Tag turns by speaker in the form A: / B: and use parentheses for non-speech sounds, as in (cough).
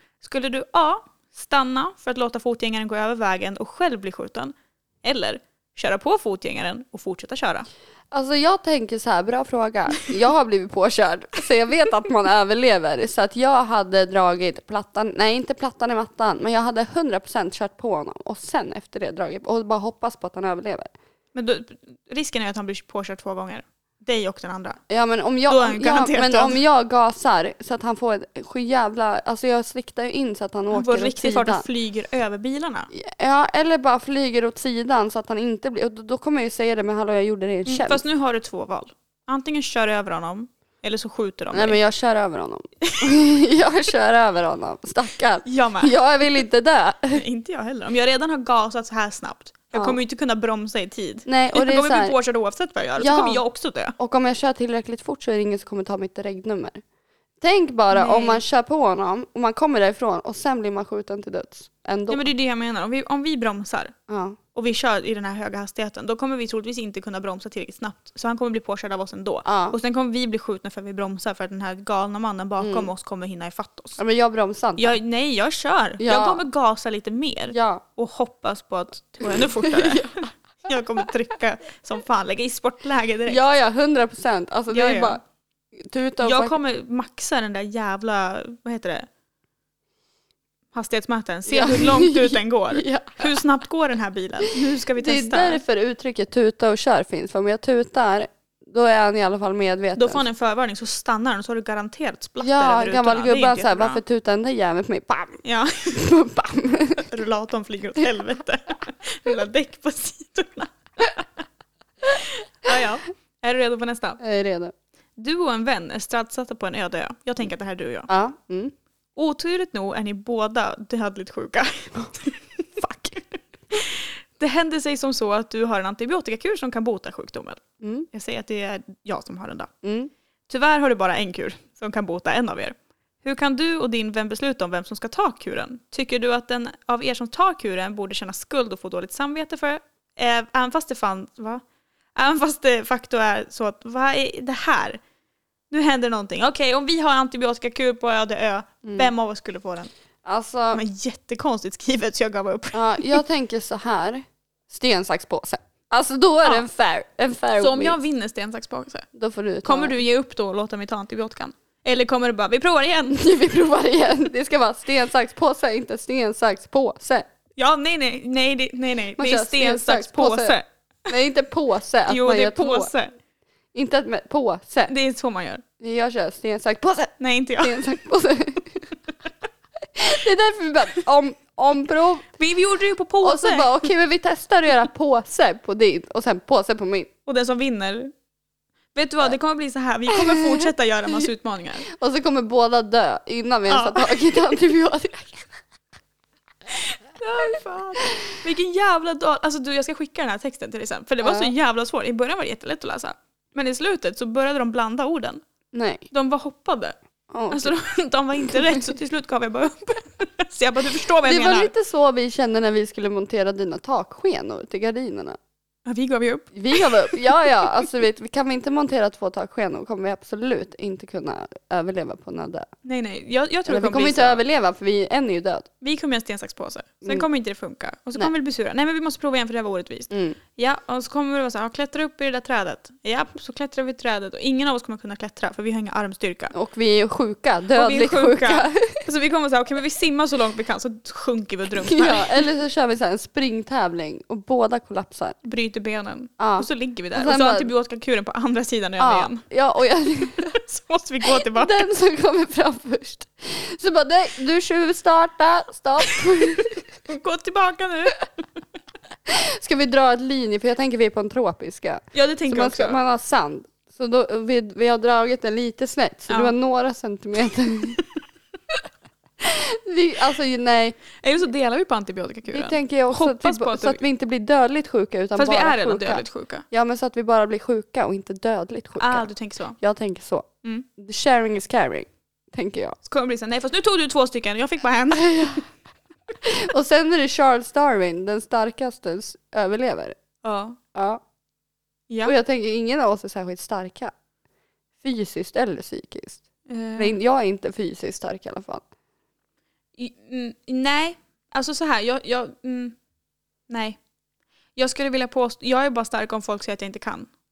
A: Skulle du A. Stanna för att låta fotgängaren gå över vägen och själv bli skjuten. Eller köra på fotgängaren och fortsätta köra.
B: Alltså jag tänker så här, bra fråga. Jag har blivit påkörd, så jag vet att man överlever. Så att jag hade dragit plattan, nej inte plattan i mattan, men jag hade 100% kört på honom och sen efter det dragit och bara hoppas på att han överlever.
A: Men då, risken är att han blir påkörd två gånger. Dig och den andra.
B: Ja men om
A: Då är han
B: jag, ja,
A: garanterat
B: men
A: död.
B: om jag gasar så att han får ett sjujävla, alltså jag sviktar ju in så att han,
A: Han
B: åker
A: får
B: åt
A: riktigt fart
B: sidan.
A: och flyger över bilarna.
B: Ja eller bara flyger åt sidan så att han inte blir, och då, då kommer jag ju säga det men hallå jag gjorde det i en tjänst.
A: Mm, Fast nu har du två val. Antingen kör du över honom eller så skjuter de
B: nej
A: dig.
B: men jag kör över honom. (laughs) jag kör över honom, stackarn. (laughs)
A: Jag med. (laughs)
B: Jag vill inte dö.
A: inte jag heller. Om jag redan har gasat så här snabbt, jag
B: Ja.
A: kommer ju inte kunna bromsa i tid.
B: Nej, och
A: jag
B: det är så
A: kommer bli
B: här,
A: påkörd oavsett vad jag gör.
B: Ja.
A: Så kommer jag också dö.
B: och om jag kör tillräckligt fort så är det ingen som kommer ta mitt regnummer. Tänk bara
A: Nej.
B: om man kör på honom och man kommer därifrån och sen blir man skjuten till döds ändå.
A: Ja,
B: Ja,
A: men det är det jag menar. Om vi, om vi bromsar och vi kör i den här höga hastigheten, då kommer vi troligtvis inte kunna bromsa tillräckligt snabbt. Så han kommer bli påkörd av oss ändå.
B: Ja.
A: Och sen kommer vi bli skjutna för att vi bromsar för att den här galna mannen bakom
B: Mm.
A: oss kommer hinna ifatt oss.
B: Ja, men jag bromsar inte.
A: Jag, nej, jag kör.
B: Ja.
A: Jag kommer gasa lite mer.
B: Ja.
A: och hoppas på att det går
B: (laughs)
A: ännu fortare. Jag kommer trycka som fan, lägga i sportläge direkt.
B: Ja, ja, hundra procent. Alltså det
A: Ja,
B: är
A: ja.
B: bara tuta och
A: Jag
B: fuck-
A: kommer maxa den där jävla, vad heter det? Hastighetsmätaren, se
B: Ja.
A: hur långt ut den går.
B: (laughs) Ja.
A: Hur snabbt går den här bilen? Nu ska vi
B: Det är
A: testa.
B: därför uttrycket tuta och kör finns. För om jag tutar, då är han i alla fall medveten.
A: Då får han en förvarning så stannar den och så har du garanterat splatter
B: Ja,
A: över
B: gammal
A: rutorna. Det är
B: gubbe
A: inte
B: såhär,
A: jättebra.
B: varför tutar den där jäveln på mig? (laughs) Bam!
A: Ja,
B: Bam!
A: (laughs) rullatorn flyger åt helvete. (laughs) Rulla däck
B: (laughs)
A: på sidorna. ja, ja. Är du redo på nästa?
B: Jag är redo.
A: Du och en vän är strandsatta på en öde ö. Jag tänker att det här är du och jag.
B: Ja. Mm.
A: Oturligt nog är ni båda dödligt sjuka. Fuck. Det händer sig som så att du har en antibiotikakur som kan bota sjukdomen.
B: Mm.
A: Jag säger att det är jag som har den då.
B: Mm.
A: Tyvärr har du bara en kur som kan bota en av er. Hur kan du och din vän besluta om vem som ska ta kuren? Tycker du att den av er som tar kuren borde känna skuld och få dåligt samvete för eh, även fast det fan, va? Även fast det facto är så att vad är det här? Nu händer någonting. Okej, om vi har antibiotikakur på öde ö, vem av oss skulle få den?
B: Alltså,
A: Men jättekonstigt skrivet så jag gav upp.
B: Ja, jag tänker så här. Sten, sax, påse. Alltså då är det
A: Ja.
B: en fair, en fair
A: Så om
B: win.
A: jag vinner sten, sax, påse,
B: Då får du ta (laughs)
A: kommer du ge upp då och låta mig ta antibiotikan? Eller kommer du bara, vi provar igen?
B: Vi provar igen. Det ska vara sten, sax, påse, inte sten, sax, påse.
A: Ja, nej, nej, nej, det- nej, nej.
B: Man
A: det är
B: kör sten,
A: sten, sax,
B: sax, påse.
A: påse.
B: Nej, inte påse. Att
A: Jo,
B: man
A: det är
B: gör två.
A: påse.
B: Inte att man, påse.
A: Det är så man gör.
B: Jag kör sten, sax, påse. (laughs)
A: Nej, inte jag.
B: Sten, sax, påse. Det är därför vi bara, om, omprov.
A: Vi gjorde det ju på
B: Och så
A: påse.
B: bara okej men vi testar att göra påse på din och sen påse på min.
A: Och den som vinner. Vet du vad, det kommer bli så här. Vi kommer
B: (laughs)
A: fortsätta göra massa utmaningar.
B: Och så kommer båda dö innan vi ens
A: Ja.
B: har tagit antibiotika.
A: Vilken jävla dag. Alltså du, jag ska skicka den här texten till dig sen. För det var så
B: Ja.
A: jävla svårt. I början var det jättelätt att läsa. Men i slutet så började de blanda orden. (laughs)
B: Nej.
A: De var hoppade.
B: Åh.
A: Alltså de, (laughs) de var inte rätt så till slut gav jag bara upp. (laughs) Så jag bara, du förstår vad jag
B: det
A: menar.
B: var lite så vi kände när vi skulle montera dina takskenor till gardinerna.
A: Ja, vi gav ju upp.
B: Vi gav upp. Ja, ja. Alltså, vet, vi- kan vi inte montera två takskenor kommer vi absolut inte kunna överleva på den här dö.
A: Nej nej, jag, jag tror
B: Eller,
A: det
B: vi
A: kommer
B: kommer
A: bli
B: inte
A: så.
B: överleva för vi, en är ju död.
A: Vi kommer göra sten, sax, påse. Sen
B: Mm.
A: kommer inte det funka. Och så
B: Nej.
A: kommer vi bli sura. Nej men vi måste prova igen för det här var orättvist.
B: Mm.
A: Ja, och så kommer vi vara så här, ja, klättra upp i det där trädet. Ja, så klättrar vi i trädet och ingen av oss kommer kunna klättra för vi har
B: (laughs)
A: ingen armstyrka.
B: Och vi är sjuka,
A: Och vi är
B: dödligt sjuka.
A: sjuka. Så vi kommer så här, okej men vi simmar så långt vi kan så sjunker vi och
B: (laughs)
A: drunknar.
B: Ja, eller så kör vi så här en springtävling och båda kollapsar.
A: Bryter benen.
B: Ja.
A: Och så ligger vi
B: Och
A: där.
B: sen
A: Och så har
B: bara-
A: antibiotikakuren på andra sidan ön
B: Ja,
A: igen. (laughs)
B: ja, och jag,
A: Så måste vi
B: (laughs)
A: gå tillbaka.
B: den som kommer fram först. Så bara, nej, du tjuvstarta, stopp.
A: Gå tillbaka nu.
B: Ska vi dra ett linje, för jag tänker vi är på en tropisk ö.
A: Ja det
B: Så
A: tänker jag
B: man,
A: också.
B: ska, man har sand. Så då, vi, vi har dragit den lite snett, så
A: Ja.
B: det var några centimeter.
A: (laughs)
B: vi, alltså ju- nej,
A: Eller så delar vi på
B: det
A: antibiotikakuren.
B: tänker jag också. Att vi,
A: Hoppas på
B: ba-
A: att
B: så
A: du-
B: att vi inte blir dödligt sjuka utan
A: Fast vi
B: bara
A: är redan
B: sjuka.
A: dödligt sjuka.
B: Ja men så att vi bara blir sjuka och inte dödligt sjuka.
A: Ah, du tänker så.
B: Jag tänker så.
A: Mm.
B: Sharing is caring, tänker jag.
A: Så kommer det bli så här, nej fast nu tog du två stycken, jag fick
B: (laughs)
A: bara en.
B: Och sen är det Charles Darwin, den starkaste, s- överlever.
A: Ja.
B: Ja. Och
A: ja.
B: jag tänker ingen av oss är särskilt starka. Fysiskt eller psykiskt.
A: Eh,
B: Men jag är inte fysiskt stark i alla fall.
A: i- mm, nej, alltså så här, jag, jag mm, nej. Jag skulle vilja påstå, jag är bara stark om folk säger att jag inte kan.